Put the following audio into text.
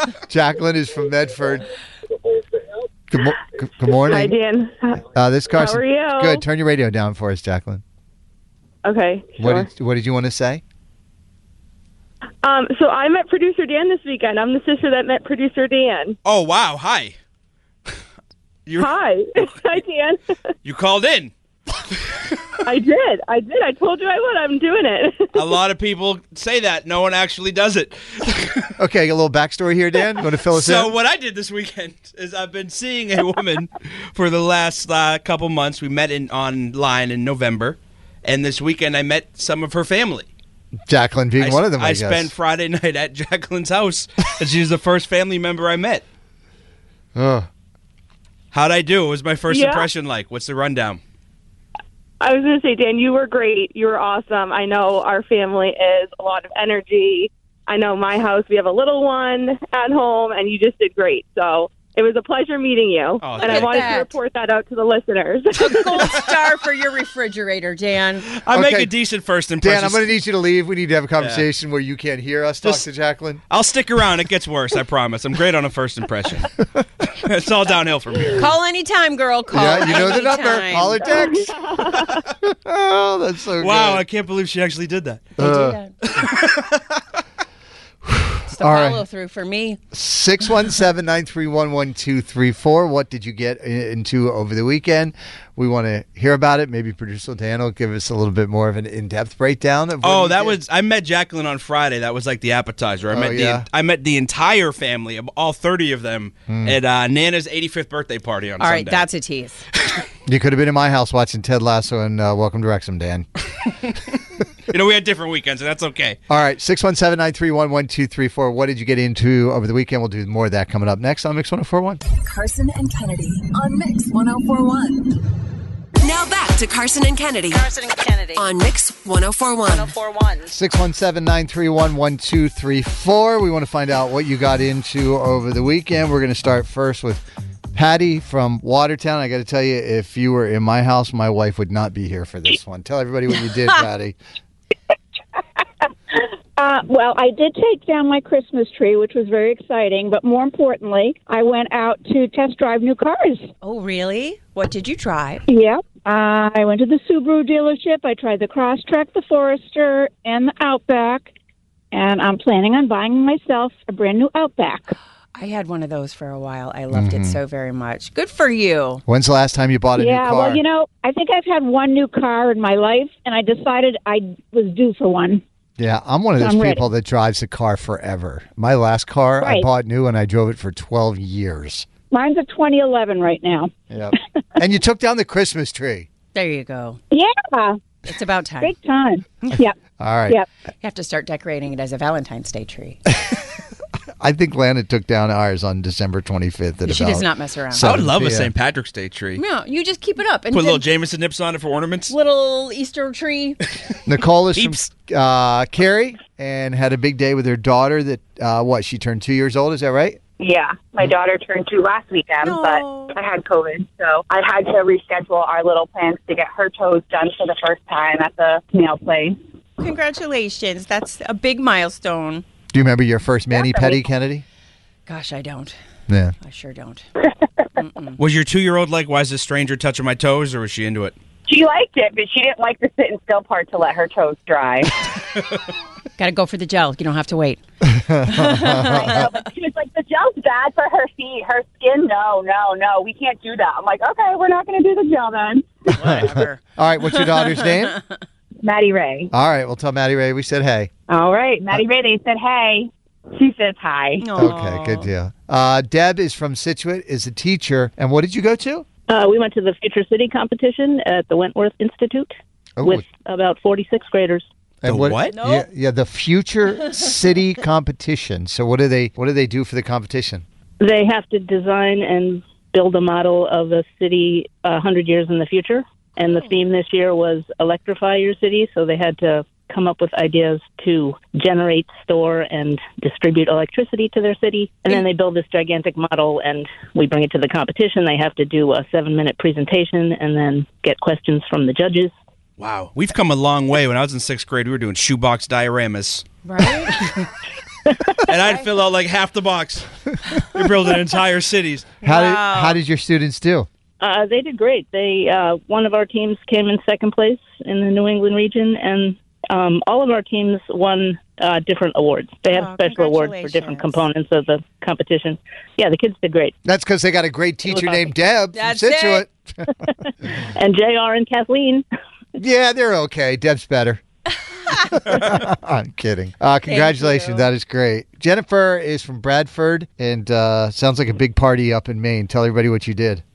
Jacqueline is from Medford. Good, mo- good- good morning. Hi, Dan. Uh, this How Carson. are you? Good. Turn your radio down for us, Jacqueline. Okay. What sure. did What did you want to say? Um, so I met producer Dan this weekend. I'm the sister that met producer Dan. Oh wow! Hi, Hi. Hi, Dan. you called in. I did. I did. I told you I would. I'm doing it. A lot of people say that. No one actually does it. Okay, a little backstory here, Dan. You want to fill us So in? what I did this weekend is I've been seeing a woman for the last uh, couple months. We met in online in November, and this weekend I met some of her family. Jacqueline being I, one of them. I, I guess. spent Friday night at Jacqueline's house, and she was the first family member I met. Ugh. How'd I do? What was my first Yeah. impression like? What's the rundown? I was going to say, Dan, you were great. You were awesome. I know our family is a lot of energy. I know my house, we have a little one at home, and you just did great. So it was a pleasure meeting Oh, you. and I thank wanted you. to report that out to the listeners. Star for your refrigerator, Dan. I make Okay. a decent first impression. Dan, I'm going to need you to leave. We need to have a conversation where you can't hear us talk to Jacqueline. I'll stick around. It gets worse, I promise. I'm great on a first impression. it's all downhill from here. Call anytime, girl. Call. Yeah, you know the number. anytime. Call or text. oh, that's so wow, good. I can't believe she actually did that. They do Uh, that. It's the All right. follow through for me. 617 931 1234. What did you get i- into over the weekend? We want to hear about it. Maybe producer Dan will give us a little bit more of an in depth breakdown of what Oh, he that did. was I met Jacqueline on Friday. That was like the appetizer. I Oh, met yeah. the I met the entire family of all thirty of them Hmm. at uh, Nana's 85th birthday party on All right, Sunday. that's a tease. You could have been in my house watching Ted Lasso and uh, Welcome to Wrexham, Dan. you know we had different weekends, and that's okay. All right, 617 931 1234. What did you get into over the weekend? We'll do more of that coming up next on Mix 1041. Carson and Kennedy on Mix 1041. Now back to Carson and Kennedy. Carson and Kennedy. On Mix 1041. 1041. 617 931 1234. We want to find out what you got into over the weekend. We're going to start first with Patty from Watertown. I got to tell you, if you were in my house, my wife would not be here for this one. Tell everybody what you did, Patty. Uh, well, I did take down my Christmas tree, which was very exciting. But more importantly, I went out to test drive new cars. Oh, really? What did you drive? Yep. Uh, I went to the Subaru dealership. I tried the Crosstrek, the Forester, and the Outback. And I'm planning on buying myself a brand new Outback. I had one of those for a while. I loved it so very much. Good for you. Mm-hmm. When's the last time you Mm-hmm. bought a yeah, new car? well, you know, I think I've had one new car in my life, and I decided I was due for one. yeah, I'm one of those I'm ready. people that drives a car forever. My last car, I Right. bought new and I drove it for 12 years. Mine's a 2011 right now. Yep. and you took down the Christmas tree. There you go. Yeah. It's about time. Big time. Yep. All right. Yep. You have to start decorating it as a Valentine's Day tree. I think Lana took down ours on December 25th. At She about does not mess around. I would 7 love a p.m. St. Patrick's Day tree. No, you just keep it up and Put little then Jameson nips on it for ornaments. little Easter tree. Nicole is from uh, Carrie and had a big day with her daughter that, uh, what, she turned two years old? Is that right? Yeah, my Mm-hmm. daughter turned two last weekend, but I had COVID, so I had to reschedule our little plans to get her toes done for the first time at the nail place. Congratulations. That's a big milestone. Do you remember your first Manny Petty, Kennedy? Gosh, I don't. Yeah. I sure don't. Hmm. Was your two-year-old like, "Why is this stranger touching my toes?" Or was she into it? She liked it, but she didn't like the sitting still part to let her toes dry. Got to go for the gel. You don't have to wait. I know, but she was like, "The gel's bad for her feet, her skin. No, no, no, we can't do that." I'm like, "Okay, we're not going to do the gel then." All right. What's your daughter's name? Maddie Ray. All right. We'll tell Maddie Ray we said hey. All right, Maddie Ray. They said, "Hey." She says hi. Okay. Good deal. Uh, Deb is from Situate, is a teacher. And what did you go to? Uh, we went to the Future City competition at the Wentworth Institute Oh, with about 46 graders. and Yeah, yeah, the Future City Competition. So what do they what do they do for the competition? They have to design and build a model of a city uh, 100 years in the future. And the theme this year was electrify your city. So they had to come up with ideas to generate, store, and distribute electricity to their city. And then they build this gigantic model, and we bring it to the competition. They have to do a seven minute presentation and then get questions from the judges. Wow, we've come a long way. When I was in sixth grade, we were doing shoebox dioramas. Right? and I'd fill out like half the box. You're building entire cities. How did how did your students do? Uh, they did great. They uh, one of our teams came in second place in the New England region, and um, all of our teams won uh, different awards. They have special awards for different components of the competition. Yeah, the kids did great. That's because they got a great teacher named Deb That's from Situate. and Jr. and Kathleen. Yeah, they're okay. Deb's better. I'm kidding. Uh, congratulations. That is great. Jennifer is from Bradford and uh, sounds like a big party up in Maine. Tell everybody what you did.